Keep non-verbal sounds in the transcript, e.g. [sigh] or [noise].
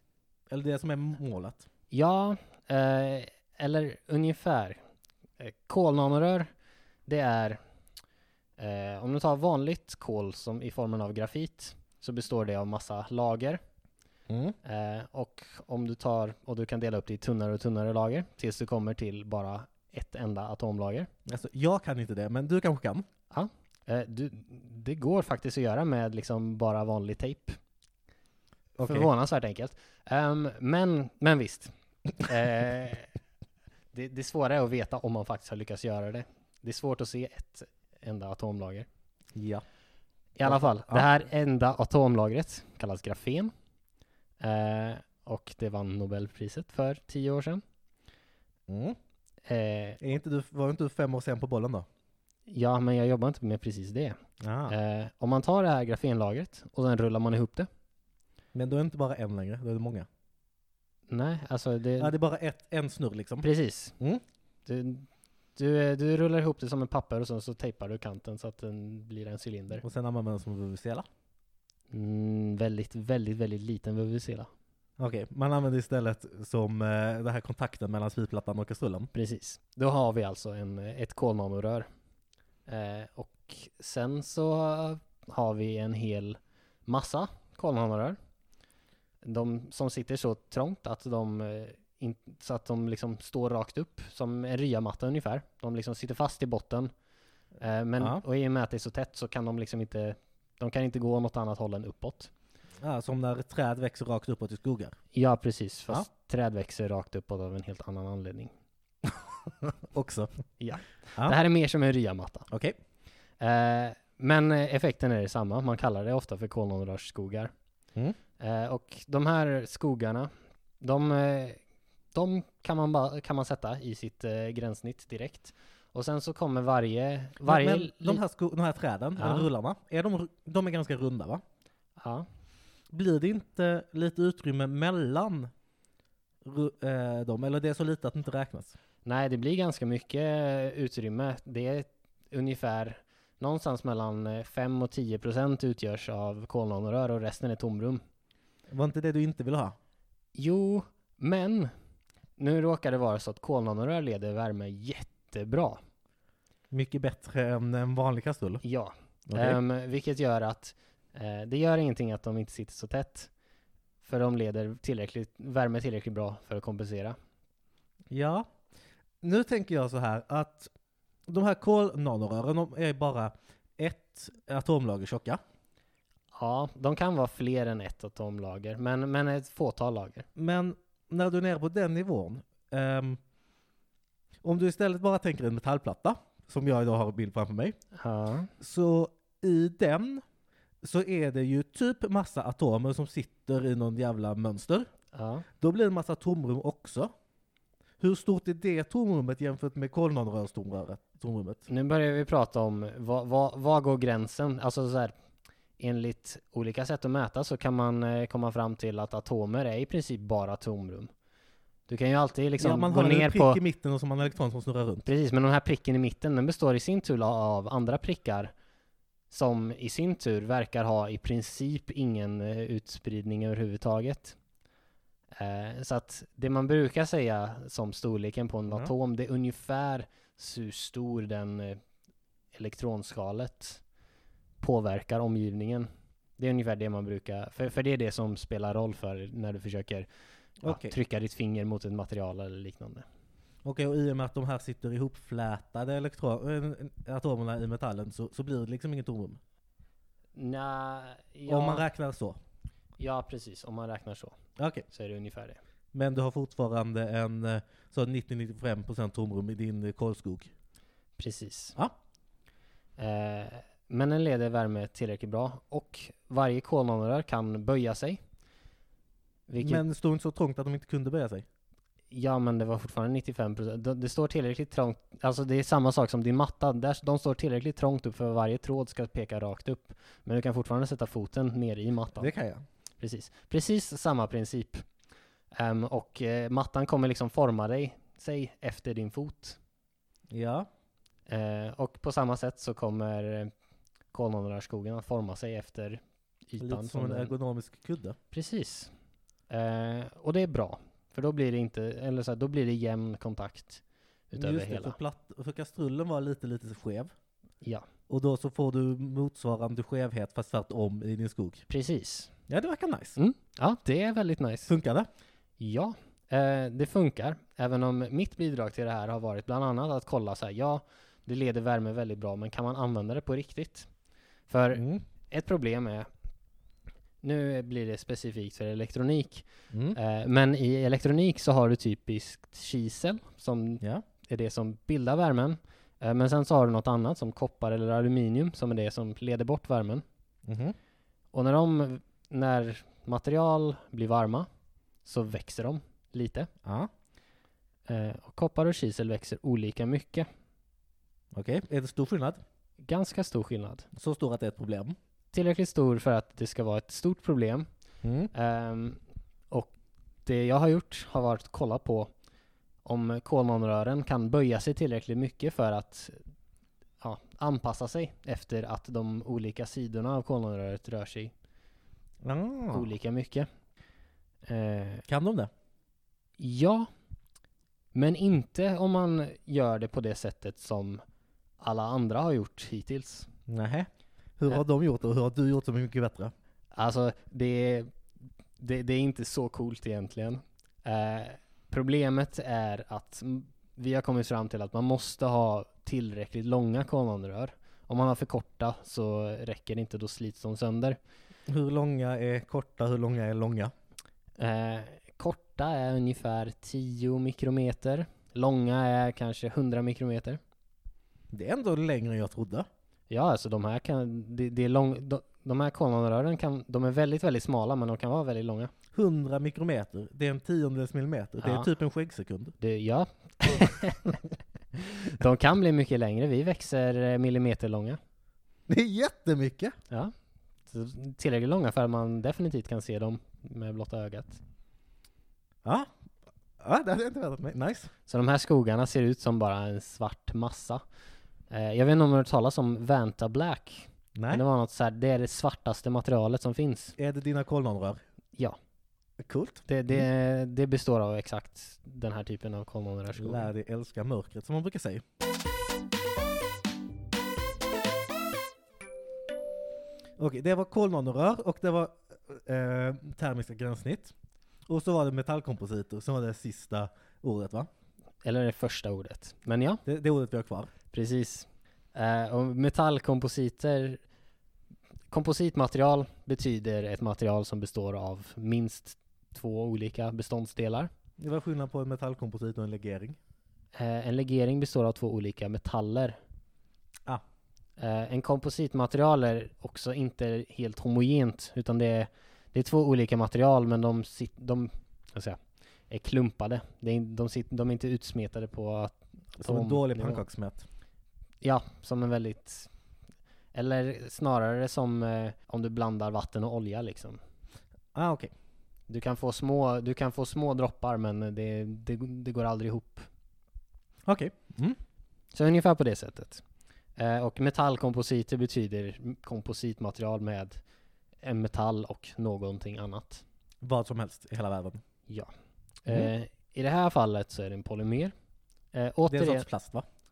Eller det som är målet? Ja, eh, eller ungefär. Eh, Kolnanrör, det är, eh, om du tar vanligt kol som i formen av grafit, så består det av massa lager. Eh, och om du tar, och du kan dela upp det i tunnare och tunnare lager, tills du kommer till bara ett enda atomlager. Alltså, jag kan inte det, men du kanske kan? Eh, du, det går faktiskt att göra med liksom bara vanlig tejp. Okej. Förvånansvärt enkelt. Ehm, men, men [laughs] visst. Eh, det, det svåra är att veta om man faktiskt har lyckats göra det. Det är svårt att se ett enda atomlager. Ja. I alla fall, Ja. det här enda atomlagret kallas grafen. Eh, och det vann Nobelpriset för tio år sedan. Eh, Mm. Är inte du, var inte du fem år sen på bollen då? Ja, men jag jobbar inte med precis det. Eh, om man tar det här grafenlagret och sen rullar man ihop det. Men då är det inte bara en längre, då är det Eh. många. Nej, alltså det... Ja, det är bara ett, en snurr liksom. Precis. Mm. Du, du, eh, du rullar ihop det som en papper och sen så tejpar du kanten så att den blir en cylinder. Och sen använder man den som vuvuzela. Mm, väldigt, väldigt, väldigt liten vuvuzela. Okej, man använder istället som eh, den här kontakten mellan sviplattan och kastrullen. Precis. Då har vi alltså en, eh, ett kolnanorör. Eh, och sen så har vi en hel massa kolnanorör. De som sitter så trångt att de, eh, in, så att de liksom står rakt upp som en ryamatta ungefär. De liksom sitter fast i botten. Eh, men, Ja. Och i och med att det är så tätt så kan de liksom inte, de kan inte gå något annat håll än uppåt. Ja, som när träd växer rakt uppåt i skogar. Ja, precis. Fast träd växer rakt uppåt av en helt annan anledning. Också. Ja. Det här är mer som en ryamatta. Okej. Eh, men eh, effekten är detsamma. Man kallar det ofta för kolonrörsskogar. Mm. Eh, och de här skogarna, de, eh, de kan, man ba, kan man sätta i sitt eh, gränssnitt direkt. Och sen så kommer varje... varje Men de li- Ah. här, sko- de här träden, Ja. eller rullarna, är de, ru- de är ganska runda va? ja, Blir det inte lite utrymme mellan ru- eh, dem? Eller det är så lite att det inte räknas? nej, det blir ganska mycket eh, utrymme. Det är ungefär någonstans mellan 5 och 10 procent utgörs av kolonrör och resten är tomrum. Var inte det du inte ville ha? Jo, men nu råkar det vara så att kolnanrör leder värme jättebra. Mycket bättre än en vanlig kastrull. Ja, Okej. Ehm, vilket gör att eh, det gör ingenting att de inte sitter så tätt. För de leder tillräckligt, värme tillräckligt bra för att kompensera. Ja. Nu tänker jag så här att de här kolnanorören de är bara ett atomlager tjocka. Ja, de kan vara fler än ett atomlager, men, men ett fåtal lager. Men när du är nere på den nivån, ehm, om du istället bara tänker en metallplatta, som jag idag har en bild framför mig, Ja, så i den så är det ju typ massa atomer som sitter i någon jävla mönster. ja. Då blir det en massa tomrum också. Hur stort är det tomrummet jämfört med kolnanorörstomröret? Tomrummet? Nu börjar vi prata om vad, vad, vad går gränsen? Alltså så här, enligt olika sätt att mäta så kan man eh, komma fram till att atomer är i princip bara tomrum. Du kan ju alltid liksom ja, man gå har en ner prick på... i mitten och så har man elektron som snurrar runt. Precis, men den här pricken i mitten den består i sin tur av andra prickar som i sin tur verkar ha i princip ingen eh, utspridning överhuvudtaget. Eh, så att det man brukar säga som storleken på en Ja. atom, det är ungefär så hur stor den eh, elektronskalet påverkar omgivningen. Det är ungefär det man brukar, för, för det är det som spelar roll för när du försöker ja, Okej. trycka ditt finger mot ett material eller liknande. Okej, och i och med att de här sitter ihopflätade elektron- äh, atomerna i metallen så, så blir det liksom inget tomrum. Nja, ja, Om man räknar så. ja, precis. Om man räknar så, Okej. så är det ungefär det. Men du har fortfarande en eh, så 90-95% tomrum i din eh, kolskog. Precis. Ja. Eh, men den leder värme tillräckligt bra och varje kolonrör kan böja sig. Vilket, Men det stod inte så trångt att de inte kunde böja sig. Ja men det var fortfarande 95%. Det, det står tillräckligt trångt, alltså det är samma sak som din matta. Där, de står tillräckligt trångt upp för att varje tråd ska peka rakt upp. Men du kan fortfarande sätta foten ner i mattan. Det kan jag. Precis. Precis samma princip. Ehm, och eh, mattan kommer liksom forma dig, sig efter din fot. Ja. Eh, och på samma sätt så kommer eh, kolonrörsskogen att forma sig efter ytan. Lite som en den- ergonomisk kudde. Precis. Eh, och det är bra. För då blir det inte, eller så här, då blir det jämn kontakt utöver Just det, hela. för, platt, för kastrullen var lite, lite skev. Ja, Och då så får du motsvarande skevhet fast tvärtom i din skog. precis. Ja, det verkar nice. Mm. Ja, det är väldigt nice. Funkar det? Ja, eh, det funkar. Även om mitt bidrag till det här har varit bland annat att kolla så här, ja, det leder värme väldigt bra, men kan man använda det på riktigt? För Mm. ett problem är, nu blir det specifikt för elektronik, Mm. Eh, Men i elektronik så har du typiskt kisel som Ja. är det som bildar värmen. Eh, Men sen så har du något annat som koppar eller aluminium som är det som leder bort värmen. Mhm. Och när, de, när material blir varma så växer de lite. Ja. Eh, Och koppar och kisel växer olika mycket. Okej, är det stor skillnad? Ganska stor skillnad. Så stor att det är ett problem? Tillräckligt stor för att det ska vara ett stort problem. Mm. Ehm, och det jag har gjort har varit att kolla på om kolonrören kan böja sig tillräckligt mycket för att ja, anpassa sig efter att de olika sidorna av kolonröret rör sig Ah. olika mycket. Eh, Kan de det? ja, men inte om man gör det på det sättet som alla andra har gjort hittills. Nej. Hur Nej. har de gjort det och hur har du gjort det mycket bättre? Alltså det är, det, det är inte så coolt egentligen. Eh, problemet är att m- vi har kommit fram till att man måste ha tillräckligt långa kolonrör. Om man har för korta så räcker det inte, då slits de sönder. Hur långa är korta, hur långa är långa? Eh, korta är ungefär 10 mikrometer. Långa är kanske 100 mikrometer. Det är ändå längre än jag trodde. Ja, alltså de här kan, det, det är lång, de, de här kolonrören kan, de är väldigt, väldigt smala men de kan vara väldigt långa. 100 mikrometer, det är en tiondels millimeter. Det är Ja. typ en skäggsekund. Det, [laughs] ja. De kan bli mycket längre. Vi växer eh, millimeterlånga. Det är jättemycket! Ja. Så Tillräckligt långa för att man definitivt kan se dem med blotta ögat. Ja, ja det hade jag inte väntat mig. Nice. Så de här skogarna ser ut som bara en svart massa. Eh, Jag vet inte om du har hört talas om Vanta Black? Nej. Men det var något så här, det är det svartaste materialet som finns. Är det dina kolonrör? Ja. Coolt. Det, det, det består av exakt den här typen av kolmonerarskog. Mm. Lär dig älska mörkret som man brukar säga. Okej, det var kolonrör och det var eh, termiska gränssnitt. Och så var det metallkompositer som var det sista ordet va? Eller det första ordet. Men ja. Det, det ordet vi har kvar. Precis. Eh, och metallkompositer, kompositmaterial betyder ett material som består av minst två olika beståndsdelar. Det var skillnad på en metallkomposit och en legering. Eh, en legering består av två olika metaller. Ah. Eh, en kompositmaterial är också inte helt homogent, utan det är, det är två olika material, men de, sit, de vad ska jag säga, är klumpade. Det är, in- de, sit, de är inte utsmetade på att... Som en atom- dålig nivå. pannkakssmet. Ja, som en väldigt... Eller snarare som eh, om du blandar vatten och olja liksom. Ah okej. Du kan få små, du kan få små droppar men det, det, det går aldrig ihop. Okej. Mm. Så ungefär på det sättet. Eh, och metallkompositer betyder m- kompositmaterial med en metall och någonting annat. Vad som helst i hela världen. Mm. Eh, I det här fallet så är det en polymer. Eh, Det är en återigen, sorts plast va?